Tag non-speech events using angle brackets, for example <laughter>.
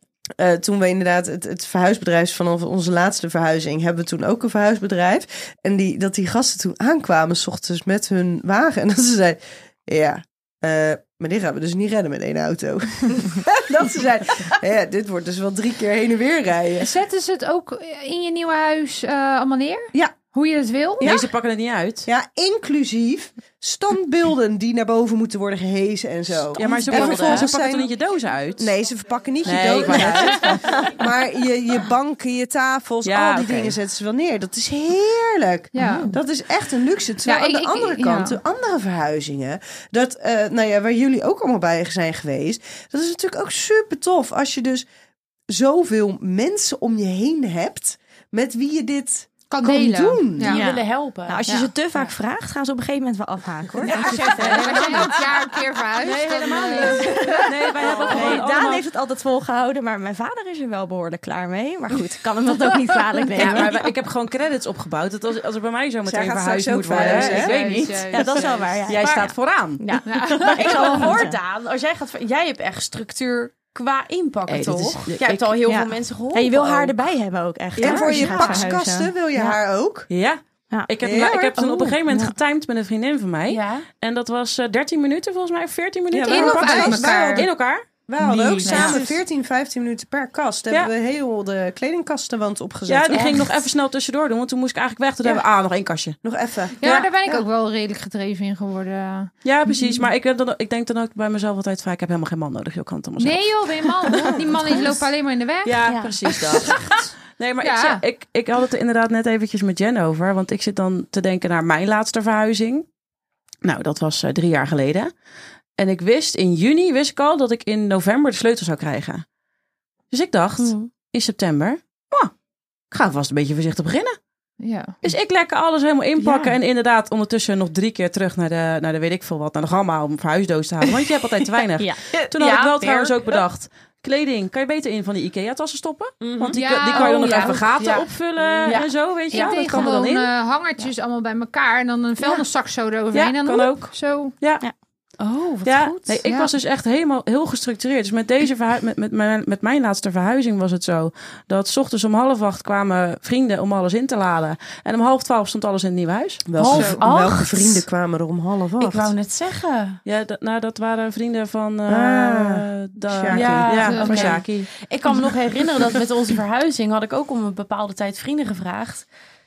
eh, toen we inderdaad het, het verhuisbedrijf vanaf onze laatste verhuizing hebben we toen ook een verhuisbedrijf. En die, dat die gasten toen aankwamen, s ochtends met hun wagen. En dat ze zeiden: Ja, eh, Maar dit gaan we dus niet redden met één auto. <laughs> dat ze zijn. Ja, dit wordt dus wel drie keer heen en weer rijden. Zetten ze het ook in je nieuwe huis eh, allemaal neer? Ja. Hoe je het wil? Nee, ze pakken het niet uit. Ja, inclusief standbeelden die naar boven moeten worden gehezen en zo. Ja, maar ze En pakken, ze vervolgens pakken toch zijn- niet je dozen uit? Nee, ze verpakken niet Nee, je ik dood. wou maar je, je banken, je tafels, Ja, al die oké. dingen zetten ze wel neer. Dat is heerlijk. Mm. Ja. Dat is echt een luxe. Terwijl Ja, aan ik- de ik- andere ja. kant, de andere verhuizingen, dat, eh, nou ja, waar jullie ook allemaal bij zijn geweest, dat is natuurlijk ook super tof als je dus zoveel mensen om je heen hebt met wie je dit Kan kan delen. doen. Ja. Die willen helpen. Nou, als je Ja. ze te vaak vraagt, gaan ze op een gegeven moment wel afhaken hoor. Als je elk jaar een keer verhuist. Nee, dan, helemaal eh, niet. Nee, wij hebben gewoon Nee, Oh, Daan allemaal... heeft het altijd volgehouden, maar mijn vader is er wel behoorlijk klaar mee. Maar goed, ik kan hem dat ook niet kwalijk nemen. Ja, maar wij- ik heb gewoon credits opgebouwd. Dat als, als er bij mij zo meteen gaat verhuisd straks moet ook worden, verhuizen, ik hè? weet niet. Juist, Ja, dat is wel juist. waar. Ja. Jij Maar- staat vooraan. Ja. Maar ik zal zal wel moeten. hoor, Daan, als jij gaat, jij hebt echt structuur qua inpakken, Hey, dit is- toch? ik- jij hebt al heel ja. veel mensen geholpen. Ja, je wil haar ook. erbij hebben ook echt. hè, En voor als je gaat verhuizen. pakskasten wil je Ja. haar ook. Ja. Ja. Ik heb, Ja, maar ik hoor. heb toen op een gegeven moment Ja. getimed met een vriendin van mij. Ja. En dat was eh, 13 minuten volgens mij, of 14 minuten. in per of kast. uit Wij elkaar? In elkaar. Wij hadden ook Niet. samen Ja. 14, 15 minuten per kast. Ja. Hebben we heel de kledingkastenwand opgezet. Ja, die ging Echt. nog even snel tussendoor doen, want toen moest ik eigenlijk weg. Toen hebben we, ah, nog één kastje. nog even. Ja, maar daar ben ik ook wel redelijk gedreven in geworden. Ja, precies. Maar ik, heb dan, ik denk dan ook bij mezelf altijd vaak, ik heb helemaal geen man nodig. Je kan het allemaal zelf. Nee joh, ben je man? Die mannen die lopen alleen maar in de weg. Ja, Ja. precies dat. Nee, maar ik, Ja. zeg- ik, ik had het er inderdaad net eventjes met Jen over. Want ik zit dan te denken naar mijn laatste verhuizing. Nou, dat was eh, drie jaar geleden. En ik wist in juni, wist ik al, dat ik in november de sleutel zou krijgen. Dus ik dacht, in september, "Ah, ik ga vast een beetje voorzichtig beginnen. Ja. Dus ik lekker alles helemaal inpakken. En inderdaad ondertussen nog drie keer terug naar de, naar de weet ik veel wat, naar de gamma om verhuisdoos te halen. Want je hebt altijd te weinig. Ja. Toen had Ja, ik wel fair. trouwens ook bedacht. Kleding, kan je beter in van die IKEA-tassen stoppen? Mhm. Want die, Ja, kun- die kan je dan oh, nog ja. even gaten Ja. opvullen Ja. en zo, weet je. Ja, wel. dat deed kan er gewoon dan in. eh, hangertjes allemaal bij elkaar en dan een vuilniszak zo eroverheen. Ja, en dan kan hoep, ook. Zo. Oh, wat ja, goed. nee, ik Ja. was dus echt helemaal heel gestructureerd. Dus met, deze verhu- met, met, mijn, met mijn laatste verhuizing was het zo... dat 's ochtends om half acht kwamen vrienden om alles in te laden. En om half twaalf stond alles in het nieuwe huis. Half Welke, welke acht. vrienden kwamen er om half acht? Ik wou net zeggen. Ja, dat, nou, dat waren vrienden van... eh Ah, da- Sjaki. ja, Ja, van oké. Sjaki. Ik kan me nog herinneren dat met onze verhuizing had ik ook om een bepaalde tijd vrienden gevraagd.